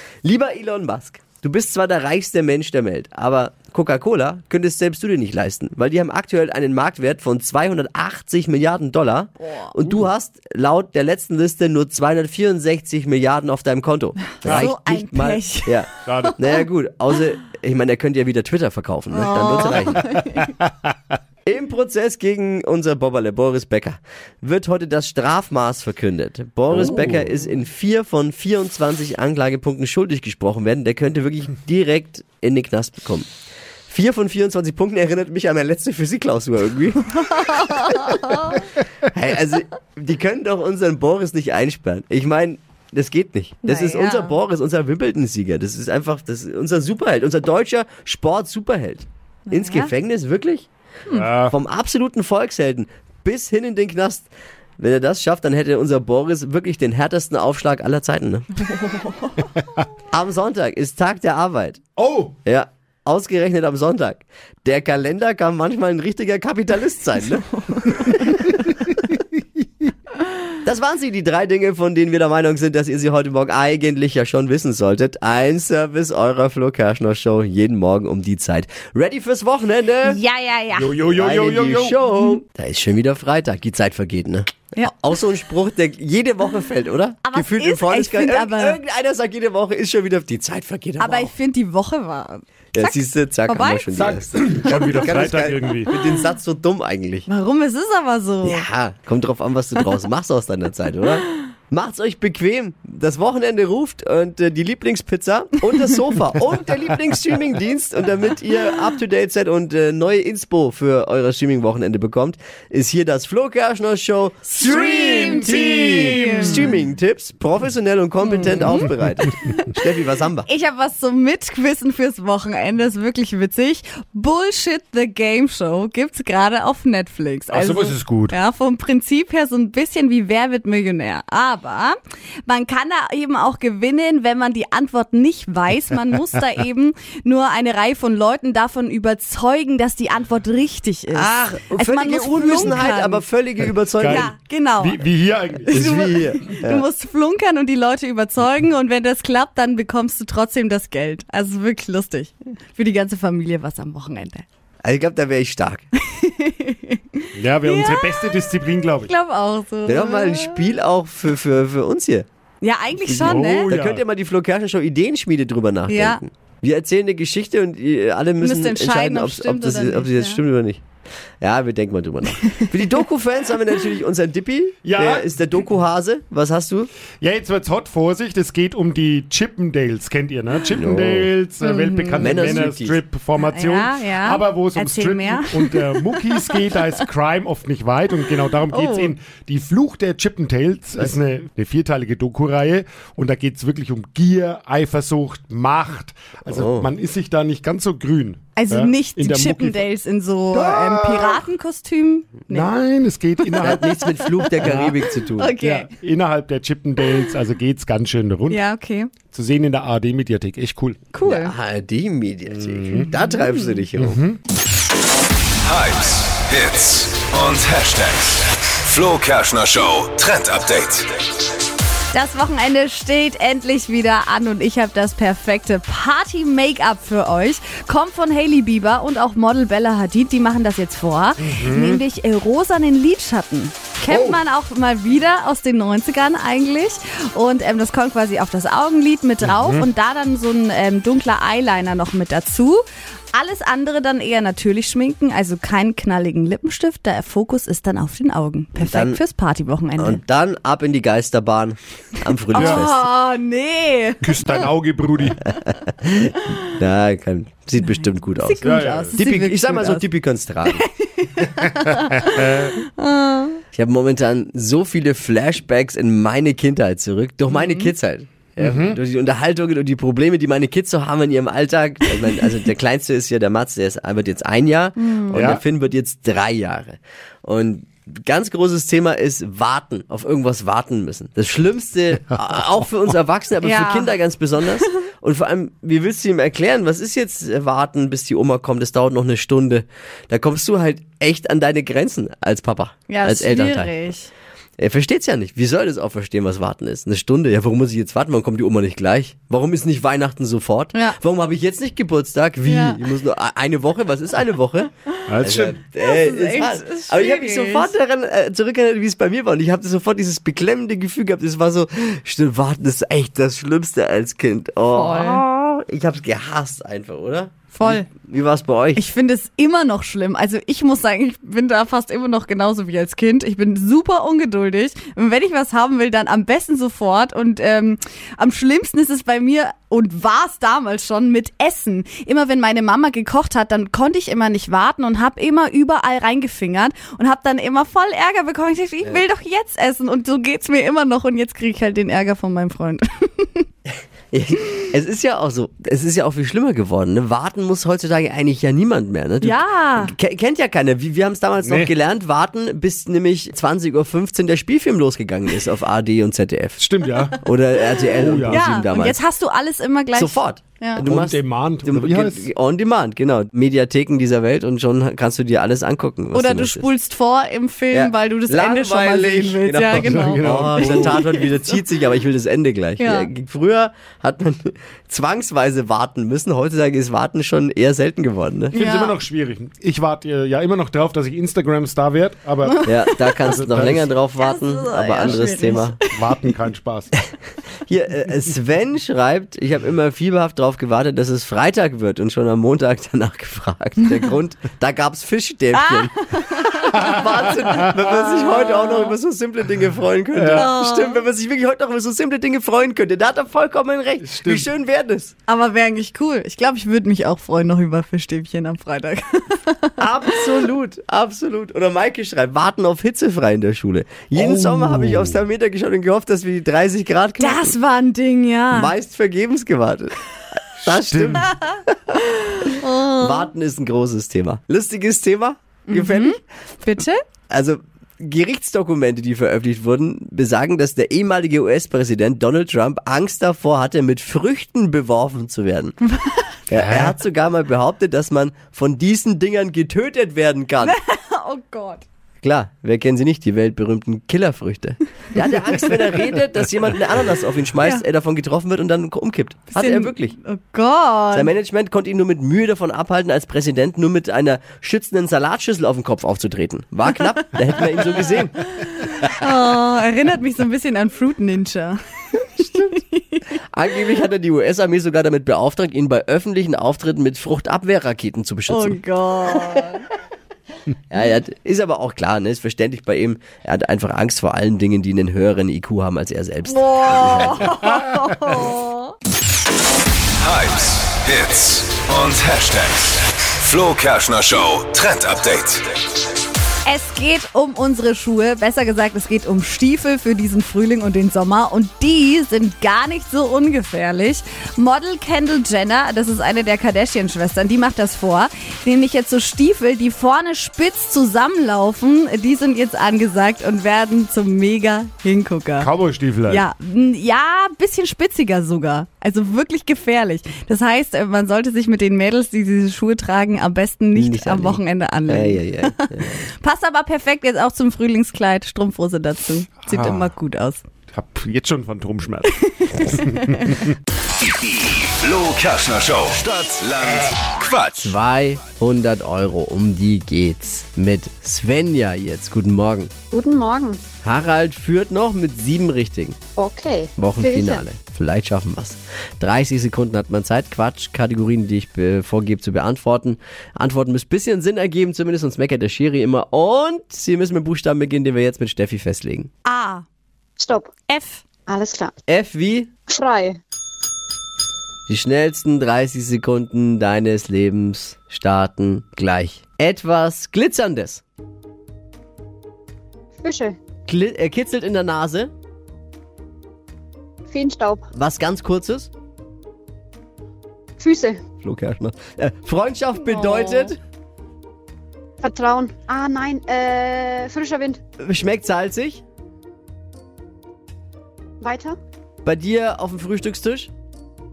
Lieber Elon Musk, du bist zwar der reichste Mensch der Welt, aber Coca-Cola könntest selbst du dir nicht leisten, weil die haben aktuell einen Marktwert von 280 Milliarden Dollar und uh. du hast laut der letzten Liste nur 264 Milliarden auf deinem Konto. Reicht ein nicht mal. Pech. Ja. Schade. Naja gut, außer, ich meine, er könnte ja wieder Twitter verkaufen, ne? dann wird's reichen. Im Prozess gegen unser Bobberle Boris Becker wird heute das Strafmaß verkündet. Boris Becker ist in vier von 24 Anklagepunkten schuldig gesprochen werden. Der könnte wirklich direkt in den Knast bekommen. Vier von 24 Punkten erinnert mich an meine letzte Physikklausur irgendwie. hey, also, die können doch unseren Boris nicht einsperren. Ich meine, das geht nicht. Das ist Naja. unser Boris, unser Wimbledon-Sieger. Das ist einfach das ist unser Superheld, unser deutscher Sport-Superheld. Ins Naja. Hm. Gefängnis, wirklich? Ja. Vom absoluten Volkshelden bis hin in den Knast. Wenn er das schafft, dann hätte unser Boris wirklich den härtesten Aufschlag aller Zeiten. Ne? Am Sonntag ist Tag der Arbeit. Oh, Ja, ausgerechnet am Sonntag. Der Kalender kann manchmal ein richtiger Kapitalist sein, ne? Das waren sie, die drei Dinge, von denen wir der Meinung sind, dass ihr sie heute Morgen eigentlich ja schon wissen solltet. Ein Service eurer Flo Kerschner Show jeden Morgen um die Zeit. Ready fürs Wochenende? Ja, ja, ja. jo, jo, jo, Rein jo, in jo, die jo. Show. Da ist schon wieder Freitag, die Zeit vergeht, ne? Mhm. Ja. Auch so ein Spruch, der jede Woche fällt, oder? Aber es Gefühlt ist- im Freundeskreis. ich find Irgend- aber- Irgendeiner sagt jede Woche, ist schon wieder, die Zeit vergeht. Aber ich finde, die Woche war. Ja, Zack. siehst du, zack, Vorbei? haben wir schon die Zack. erste. Schon wieder Ich kann das Freitag gar- irgendwie. Mit dem Satz so dumm eigentlich. Warum? Es ist aber so. Ja, kommt drauf an, was du draus machst aus deiner Zeit, oder? Macht's euch bequem. Das Wochenende ruft und äh, die Lieblingspizza und das Sofa und der Lieblingsstreamingdienst. Und damit ihr up to date seid und äh, neue Inspo für euer Streaming-Wochenende bekommt, ist hier das Flo Kerschner Show Stream Team. Mhm. Streaming-Tipps professionell und kompetent aufbereitet. Steffi, was haben wir? Ich habe was zum Mitquissen fürs Wochenende, ist wirklich witzig. Bullshit the Game Show gibt's gerade auf Netflix. Also Ach, sowas ist gut. Ja, vom Prinzip her so ein bisschen wie Wer wird Millionär. Aber man kann da eben auch gewinnen, wenn man die Antwort nicht weiß. Man muss da eben nur eine Reihe von Leuten davon überzeugen, dass die Antwort richtig ist. Ach, Also man völlige muss Unwissenheit, flunkern. aber völlige Überzeugung. Geil. Ja, genau. Wie, wie hier eigentlich. Ist wie äh, hier. Du musst flunkern und die Leute überzeugen und wenn das klappt, dann bekommst du trotzdem das Geld. Also wirklich lustig. Für die ganze Familie was am Wochenende. Also ich glaube, da wäre ich stark. Ja, wäre unsere beste Disziplin, glaube Ich ich. glaube auch so. Wäre doch mal ein Spiel auch für, für, für uns hier. Ja, eigentlich schon, ne? Oh, Da ja. könnt ihr mal die Flo Kerschner Show Ideenschmiede drüber nachdenken. Ja. Wir erzählen eine Geschichte und ihr alle müssen Müsst entscheiden, entscheiden, ob ob's- ob, stimmt das, oder ob sie nicht, jetzt ja. stimmt oder nicht. Ja, wir denken mal drüber nach. Für die Doku-Fans haben wir natürlich unseren Dippi. Ja. Der ist der Doku-Hase. Was hast du? Ja, jetzt wird's hot, Vorsicht, es geht um die Chippendales, kennt ihr, ne? Chippendales, äh, weltbekannte Männer- Männer-Strip-Formation. Ja, ja. Aber wo es um Erzähl Strip mehr. und äh, Muckis geht, da ist Crime oft nicht weit und genau darum geht's Oh. in Die Flucht der Chippendales. Das ist eine, eine vierteilige Doku-Reihe und da geht's wirklich um Gier, Eifersucht, Macht. Also Oh. man ist sich da nicht ganz so grün. Also ja, nicht in die der Mucki- Chippendales in so ähm, Piratenkostüm. Nee. Nein, es geht innerhalb Hat nichts mit Fluch der Karibik zu tun. Okay. Ja, innerhalb der Chippendales, also geht's ganz schön rund. Ja, okay. Zu sehen in der ARD-Mediathek, echt cool. Cool. Ah, die Mediathek. Mhm. Da treibst du dich herum. Hypes, Hits und Hashtags. Flo Kerschner Show Trend Update. Das Wochenende steht endlich wieder an und ich habe das perfekte Party-Make-up für euch. Kommt von Hailey Bieber und auch Model Bella Hadid, die machen das jetzt vor. Mhm. Nämlich äh, rosanen Lidschatten. Oh. Kennt man auch mal wieder aus den 90ern eigentlich. Und ähm, das kommt quasi auf das Augenlid mit drauf Mhm. und da dann so ein ähm, dunkler Eyeliner noch mit dazu. Alles andere dann eher natürlich schminken, also keinen knalligen Lippenstift. Der Fokus ist dann auf den Augen. Perfekt dann- fürs Partywochenende. Und dann ab in die Geisterbahn am Frühlingsfest. Oh, nee. Küsst dein Auge, Brudi. Ja, kann, sieht bestimmt gut aus. Sieht gut Ja, ja. aus. Sieht Dippi, wirklich ich sag mal gut so, aus. Dippi kann's tragen. ich habe momentan so viele Flashbacks in meine Kindheit zurück, durch meine Kindheit. Ja, Durch die Unterhaltungen und die Probleme, die meine Kids so haben in ihrem Alltag. Ich mein, also der Kleinste ist ja der Mats, der ist, wird jetzt ein Jahr und Ja. der Finn wird jetzt drei Jahre. Und ganz großes Thema ist Warten, auf irgendwas warten müssen. Das Schlimmste, auch für uns Erwachsene, aber Ja. für Kinder ganz besonders. Und vor allem, wie willst du ihm erklären, was ist jetzt äh, warten, bis die Oma kommt? Das dauert noch eine Stunde. Da kommst du halt echt an deine Grenzen als Papa, Ja, als Elternteil. schwierig. Er versteht's ja nicht. Wie soll das auch verstehen, was warten ist? Eine Stunde. Ja, warum muss ich jetzt warten? Warum kommt die Oma nicht gleich? Warum ist nicht Weihnachten sofort? Ja. Warum habe ich jetzt nicht Geburtstag? Wie? Ja. Ich muss nur a- eine Woche? Was ist eine Woche? Das Also, äh, ist es echt- war- es ist aber ich habe mich schwierig. sofort daran äh, zurückerinnert, wie es bei mir war. Und ich habe sofort dieses beklemmende Gefühl gehabt. Es war so, stimmt, warten ist echt das Schlimmste als Kind. Oh, ich habe es gehasst einfach, oder? Voll. Wie war es bei euch? Ich finde es immer noch schlimm. Also ich muss sagen, ich bin da fast immer noch genauso wie als Kind. Ich bin super ungeduldig. Und wenn ich was haben will, dann am besten sofort. Und ähm, am schlimmsten ist es bei mir und war es damals schon mit Essen. Immer wenn meine Mama gekocht hat, dann konnte ich immer nicht warten und habe immer überall reingefingert und habe dann immer voll Ärger bekommen. Ich dachte, ich will doch jetzt essen. Und so geht's mir immer noch. Und jetzt kriege ich halt den Ärger von meinem Freund. es ist ja auch so, es ist ja auch viel schlimmer geworden. Ne? Warten muss heutzutage eigentlich ja niemand mehr. Ne? Du- Ja. Ke- Kennt ja keiner. Wir, wir haben es damals Nee. noch gelernt, warten, bis nämlich 20.15 Uhr der Spielfilm losgegangen ist auf ARD und ZDF. Stimmt, ja. Oder RTL und Oh ja. ProSieben Ja, und damals. jetzt hast du alles immer gleich. Sofort. Ja. Du On machst- demand, Du, oder wie ge- heißt's? on demand, genau. Mediatheken dieser Welt und schon kannst du dir alles angucken. Was Oder du, du möchtest. spulst vor im Film, Ja. weil du das Ende schon mal Langweilig. sehen willst. Ja, genau. Oh, der Tatort wieder zieht sich, aber ich will das Ende gleich. Ja. Ja, Früher hat man zwangsweise warten müssen. Heutzutage ist Warten schon eher selten geworden. Ne? Ich finde es Ja. immer noch schwierig. Ich warte äh, ja immer noch drauf, dass ich Instagram-Star werde, aber Ja, da kannst du noch das- länger drauf warten, Das ist, äh, aber ja, anderes schwierig. Thema. warten kein Spaß. Hier, äh, Sven schreibt, ich habe immer fieberhaft darauf gewartet, dass es Freitag wird und schon am Montag danach gefragt. Der Grund, da gab's Fischstäbchen. Ah. Wahnsinn, wenn man sich heute auch noch über so simple Dinge freuen könnte. Stimmt, wenn man sich wirklich heute noch über so simple Dinge freuen könnte. Da hat er vollkommen recht. Wie Stimmt. schön wäre das? Aber wäre eigentlich cool. Ich glaube, ich würde mich auch freuen noch über Fischstäbchen am Freitag. Absolut, absolut. Oder Maike schreibt, warten auf hitzefrei in der Schule. Jeden Oh. Sommer habe ich aufs Thermometer geschaut und gehofft, dass wir die 30 Grad knacken. Das war ein Ding, ja. Meist vergebens gewartet. Das stimmt. Warten ist ein großes Thema. Lustiges Thema, gefällig. Bitte? Also Gerichtsdokumente, die veröffentlicht wurden, besagen, dass der ehemalige US-Präsident Donald Trump Angst davor hatte, mit Früchten beworfen zu werden. Ja, er hat sogar mal behauptet, dass man von diesen Dingern getötet werden kann. Oh Gott. Klar, wer kennt sie nicht, die weltberühmten Killerfrüchte. Der hatte Angst, wenn er redet, dass jemand eine Ananas auf ihn schmeißt, Ja. er davon getroffen wird und dann umkippt. Hatte er wirklich. Oh Gott. Sein Management konnte ihn nur mit Mühe davon abhalten, als Präsident nur mit einer schützenden Salatschüssel auf den Kopf aufzutreten. War knapp, da hätten wir ihn so gesehen. Oh, erinnert mich so ein bisschen an Fruit Ninja. Angeblich hat er die US-Armee sogar damit beauftragt, ihn bei öffentlichen Auftritten mit Fruchtabwehrraketen zu Oh beschützen. Gott. Ja, er hat, ist aber auch klar, ne? ist verständlich bei ihm. Er hat einfach Angst vor allen Dingen, die einen höheren IQ haben als er selbst. Hypes, Hits und Hashtags. Flo Kerschner Show Trend Update. Es geht um unsere Schuhe, besser gesagt, es geht um Stiefel für diesen Frühling und den Sommer und die sind gar nicht so ungefährlich. Model Kendall Jenner, das ist eine der Kardashian-Schwestern, die macht das vor, nämlich jetzt so Stiefel, die vorne spitz zusammenlaufen, die sind jetzt angesagt und werden zum mega Hingucker. Cowboy-Stiefel. halt. Ja, n- ja, bisschen spitziger sogar. Also wirklich gefährlich. Das heißt, äh, man sollte sich mit den Mädels, die diese Schuhe tragen, am besten nicht, Nicht am anlegen. Äh, Wochenende anlegen. Ei, ei, ei. Passt aber perfekt jetzt auch zum Frühlingskleid, Strumpfhose dazu. Sieht Ah. immer gut aus. Ich hab jetzt schon Phantomschmerz. Die Flo Kerschner Show. Stadt, Land, Quatsch. 200 Euro, um die geht's. Mit Svenja jetzt. Guten Morgen. Guten Morgen. Harald führt noch mit sieben richtigen. Okay. Wochenfinale. Vielleicht schaffen wir's. 30 Sekunden hat man Zeit. Quatsch, Kategorien, die ich äh, vorgebe zu beantworten. Antworten müssen ein bisschen Sinn ergeben, zumindest sonst meckert der Schiri immer. Und Sie müssen mit Buchstaben beginnen, den wir jetzt mit Steffi festlegen. A. Stopp. F. Alles klar. F wie Frei. die schnellsten 30 Sekunden deines Lebens starten gleich. Etwas Glitzerndes. Fische. Gli äh, kitzelt in der Nase. Feenstaub. Was ganz kurzes. Füße. Flo Kerschner. Äh, Freundschaft bedeutet, Vertrauen. Ah nein. Äh, frischer Wind. schmeckt salzig. Weiter. Bei dir auf dem Frühstückstisch.